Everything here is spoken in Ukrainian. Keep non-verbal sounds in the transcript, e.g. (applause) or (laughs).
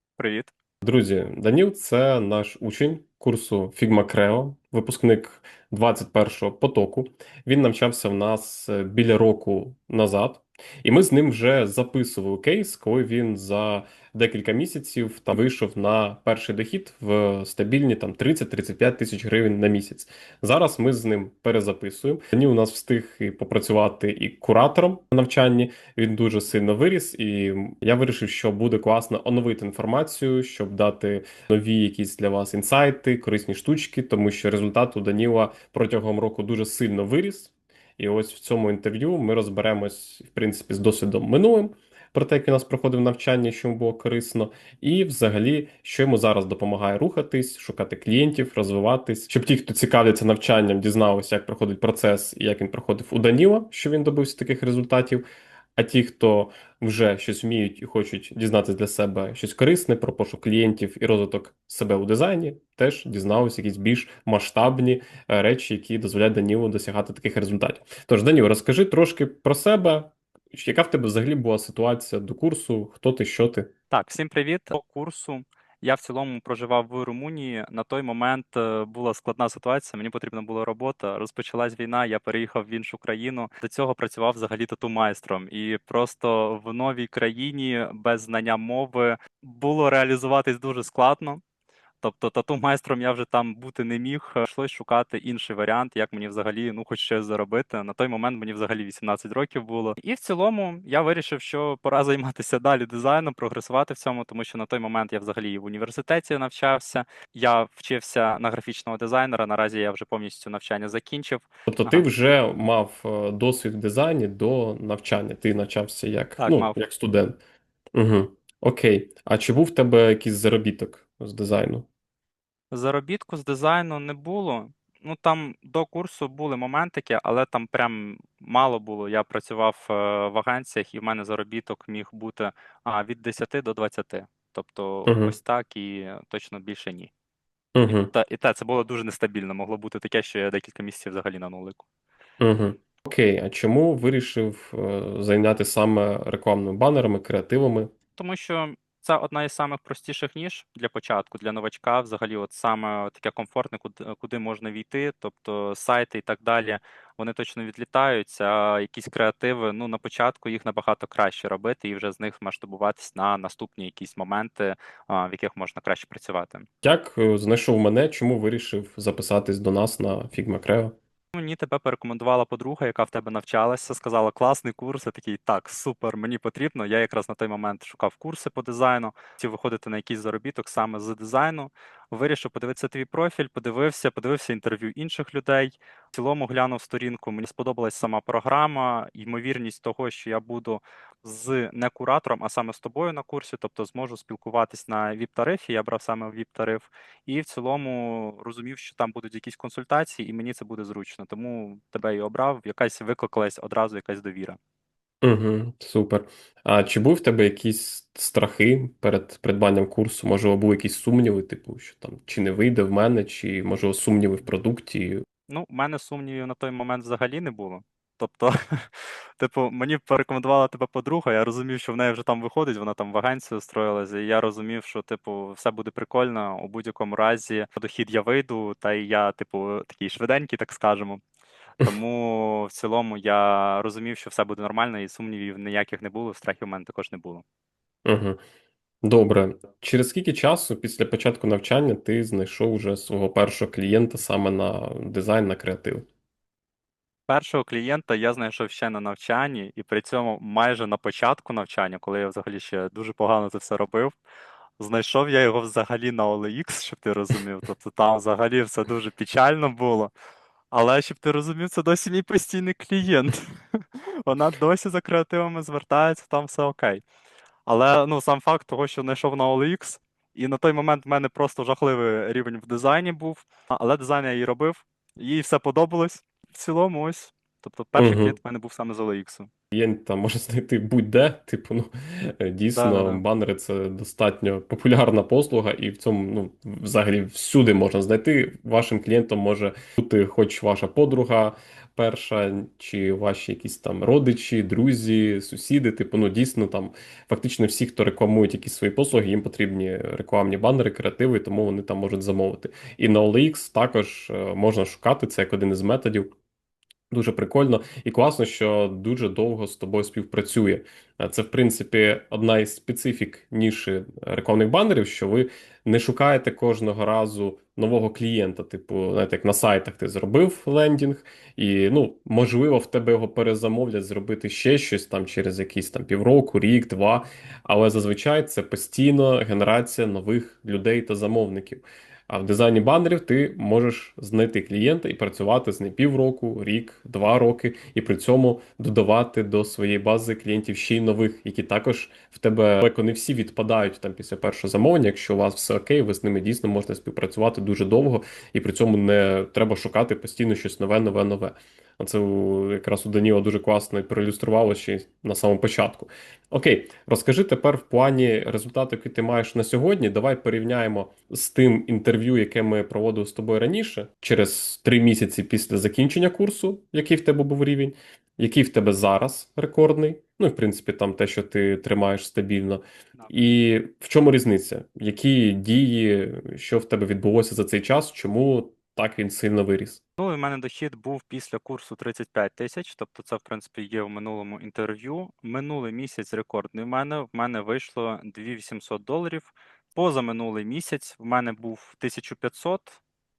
Привіт. Друзі, Даніл це наш учень курсу Figma Creo, випускник 21-го потоку. Він навчався в нас е, біля року назад, і ми з ним вже записували кейс, коли він за декілька місяців там вийшов на перший дохід в стабільні там 30-35 тисяч гривень на місяць. Зараз ми з ним перезаписуємо. Даніл у нас встиг і попрацювати і куратором на навчанні. Він дуже сильно виріс, і я вирішив, що буде класно оновити інформацію, щоб дати нові якісь для вас інсайти, корисні штучки, тому що результат у Даніла протягом року дуже сильно виріс. І ось в цьому інтерв'ю ми розберемось, в принципі, з досвідом минулим, про те, як у нас проходив навчання, що йому було корисно, і взагалі, що йому зараз допомагає рухатись, шукати клієнтів, розвиватись, щоб ті, хто цікавляться навчанням, дізналися, як проходить процес і як він проходив у Даніла, що він добився таких результатів. А ті, хто вже щось вміють і хочуть дізнатися для себе щось корисне про пошук клієнтів і розвиток себе у дизайні, теж дізналися якісь більш масштабні е, речі, які дозволяють Данілу досягати таких результатів. Тож, Даніл, розкажи трошки про себе, яка в тебе взагалі була ситуація до курсу, хто ти, що ти? Так, всім привіт. По курсу я в цілому проживав в Румунії. На той момент е, була складна ситуація. Мені потрібна була робота. Розпочалась війна. Я переїхав в іншу країну. До цього працював взагалі тату майстром, і просто в новій країні без знання мови було реалізуватись дуже складно. Тобто тату майстром я вже там бути не міг. Йшлось шукати інший варіант, як мені взагалі ну хоч щось заробити. На той момент мені взагалі 18 років було. І в цілому я вирішив, що пора займатися (laughs) далі дизайном, прогресувати в цьому, тому що на той момент я взагалі в університеті навчався. Я вчився на графічного дизайнера. Наразі я вже повністю навчання закінчив. Тобто Ага. ти вже мав е, досвід в дизайні до навчання, ти навчався як, Так, ну, мав. як студент. Угу. Окей. А чи був в тебе якийсь заробіток з дизайну? Заробітку з дизайну не було. Ну там до курсу були моментики, але там прям мало було. Я працював е, в агенціях, і в мене заробіток міг бути а, від 10 до 20. Тобто Угу. ось так і точно більше ні. І Угу. та, і те, це було дуже нестабільно. Могло бути таке, що я декілька місяців взагалі на нулику. Угу. Окей, а чому вирішив е, зайняти саме рекламними банерами, креативами? Тому що це одна із самих простіших ніж для початку, для новачка. Взагалі, от саме таке комфортне, куди, куди можна війти, тобто сайти і так далі, вони точно відлітаються. А якісь креативи, ну на початку їх набагато краще робити і вже з них масштабуватись на наступні якісь моменти, в яких можна краще працювати. Як е, знайшов мене, чому вирішив записатись до нас на Figma Creo? Мені тебе порекомендувала подруга, яка в тебе навчалася, сказала класний курс. Я такий, так, супер, мені потрібно. Я якраз на той момент шукав курси по дизайну, хотів виходити на якийсь заробіток саме з дизайну. Вирішив подивитися твій профіль, подивився, подивився інтерв'ю інших людей. В цілому глянув сторінку. Мені сподобалась сама програма, ймовірність того, що я буду з не куратором, а саме з тобою на курсі, тобто зможу спілкуватись на ВІП-тарифі. Я брав саме ВІП-тариф, і в цілому розумів, що там будуть якісь консультації, і мені це буде зручно. Тому тебе і обрав. Якась викликалась одразу якась довіра. Угу, супер. А чи був в тебе якісь страхи перед придбанням курсу? Можливо, були якісь сумніви, типу, що там чи не вийде в мене, чи можливо сумніви в продукті? Ну, в мене сумнівів на той момент взагалі не було. Тобто, (laughs) типу, мені порекомендувала тебе подруга, я розумів, що в неї вже там виходить, вона там в агенцію строїлася, і я розумів, що, типу, все буде прикольно, у будь-якому разі дохід я вийду, та й я, типу, такий швиденький, так скажемо. Тому в цілому я розумів, що все буде нормально, і сумнівів ніяких не було, страхів у мене також не було. Угу. Добре. Через скільки часу після початку навчання ти знайшов вже свого першого клієнта саме на дизайн, на креатив? Першого клієнта я знайшов ще на навчанні, і при цьому майже на початку навчання, коли я взагалі ще дуже погано це все робив. Знайшов я його взагалі на OLX, щоб ти розумів. Тобто там взагалі все дуже печально було. Але щоб ти розумів, це досі мій постійний клієнт. (laughs) Вона досі за креативами звертається, там все окей. Але ну, сам факт того, що знайшов на OLX, і на той момент в мене просто жахливий рівень в дизайні був. Але дизайн я її робив, їй все подобалось. В цілому, ось. Тобто, перший Мгм. клієнт в мене був саме з OLX. Клієнта можна знайти будь-де. Типу, ну е, дійсно, Да-да-да. банери це достатньо популярна послуга, і в цьому, ну, взагалі, всюди можна знайти. Вашим клієнтом може бути хоч ваша подруга, перша, чи ваші якісь там родичі, друзі, сусіди. Типу, ну дійсно там фактично всі, хто рекламують якісь свої послуги, їм потрібні рекламні банери, креативи, тому вони там можуть замовити. І на OLX також е, можна шукати це як один із методів. Дуже прикольно і класно, що дуже довго з тобою співпрацює. Е, Це, в принципі, одна із специфік ніші рекламних банерів, що ви не шукаєте кожного разу нового клієнта. Типу, знаєте, як на сайтах ти зробив лендінг, і ну, можливо, в тебе його перезамовлять зробити ще щось там через якісь там півроку, рік, два. Але зазвичай це постійно генерація нових людей та замовників. А в дизайні банерів ти можеш знайти клієнта і працювати з ним півроку, рік, два роки, і при цьому додавати до своєї бази клієнтів ще й нових, які також в тебе далеко не всі відпадають там після першого замовлення. Якщо у вас все окей, ви з ними дійсно можете співпрацювати дуже довго, і при цьому не треба шукати постійно щось нове, нове, нове. Оце у- якраз у Даніла дуже класно і проілюструвало ще на самому початку. Окей, розкажи тепер в плані результату, який ти маєш на сьогодні. Давай порівняємо з тим інтерв'ю, яке ми проводили з тобою раніше, через три місяці після закінчення курсу, який в тебе був рівень, який в тебе зараз рекордний. Ну, і в принципі, там те, що ти тримаєш стабільно. І в чому різниця? Які дії, що в тебе відбулося за цей час? Чому так він сильно виріс? Ну, і в мене дохід був після курсу 35 тисяч, тобто це, в принципі, є в минулому інтерв'ю. Минулий місяць рекордний в мене. В мене вийшло 2800 доларів. Позаминулий місяць в мене був 1500,